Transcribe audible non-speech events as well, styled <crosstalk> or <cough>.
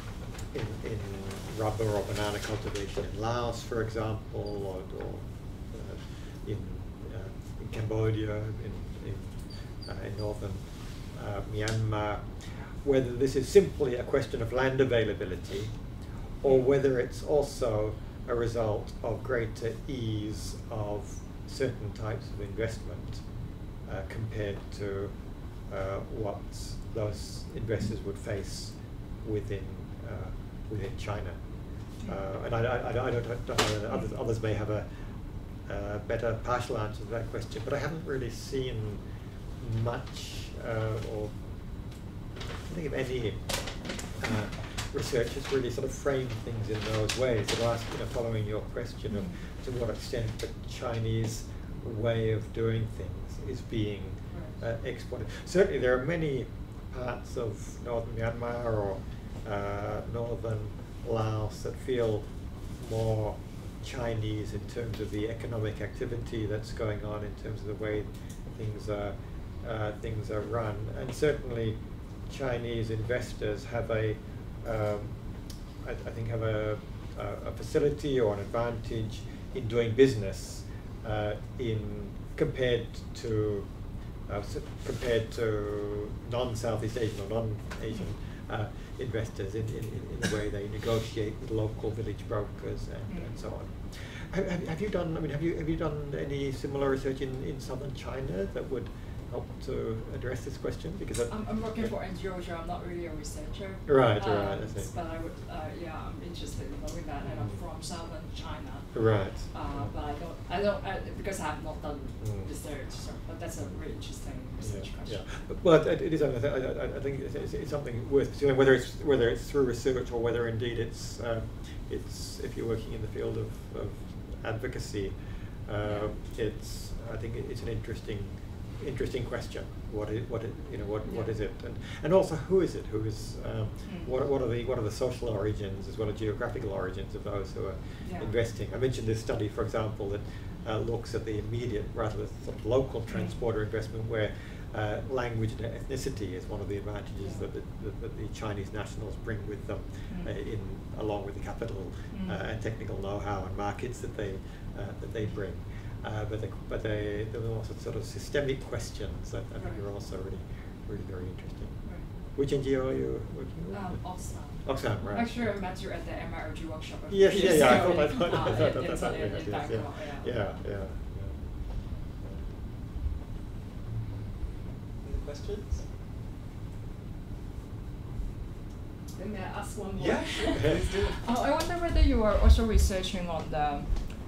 in, in rubber or banana cultivation in Laos, for example, or, or uh, in, uh, in Cambodia, in, in, in northern Myanmar, whether this is simply a question of land availability or whether it's also a result of greater ease of certain types of investment uh, compared to uh, what those investors would face within uh, within China. Uh, and I, I, I, don't, don't know, others, others may have a uh, better partial answer to that question, but I haven't really seen much uh, or I think of any uh, research has really sort of framed things in those ways. So ask, you know, following your question of to what extent the Chinese way of doing things is being uh, exported. Certainly, there are many parts of northern Myanmar or uh, northern Laos that feel more Chinese in terms of the economic activity that's going on, in terms of the way things are uh, things are run, and certainly Chinese investors have a, um, I, I, think have a, a, facility or an advantage in doing business uh, in compared to uh, compared to non-Southeast Asian or non-Asian uh, investors in, in, in the way they negotiate with local village brokers and, and so on. Have, have, you done? I mean, have you have you done any similar research in, in southern China that would help to address this question? Because I'm, I'm working for NGO, I'm not really a researcher. Right, um, right. I. But I would, uh, yeah, I'm interested in knowing that, and I'm from southern China. Right. Uh, but I don't, I don't, I, because I have not done mm. research. So, but that's a really interesting research yeah, question. Yeah. Well, it, it is. I, I, I think it's, it's, it's, something worth pursuing, whether it's whether it's through research or whether indeed it's uh, it's if you're working in the field of, of advocacy. Uh, it's I think it's an interesting interesting question. What is what is, you know what yeah. what is it and and also who is it? Who is um, mm. what what are the what are the social origins as well as geographical origins of those who are yeah. investing? I mentioned this study, for example, that uh, looks at the immediate rather than sort of local mm. transporter investment where. Uh, language and ethnicity is one of the advantages yeah. that, the, that, that, the Chinese nationals bring with them, mm. uh, in along with the capital uh, mm. and technical know-how and markets that they uh, that they bring. Uh, but the, but they, there were also sort of systemic questions that I think right. are also really, really very interesting. Right. Which NGO are you working with? Um, Oxfam. Oxfam, right. Actually, I met you at the MIRG workshop. Yes, yeah, yeah, I thought, I thought, I thought, in, that, that, in, in, yes, yeah. Yeah, yeah, yeah. Any questions? Then may I ask one more? Yeah, sure. Please <laughs> do. Uh, I wonder whether you are also researching on the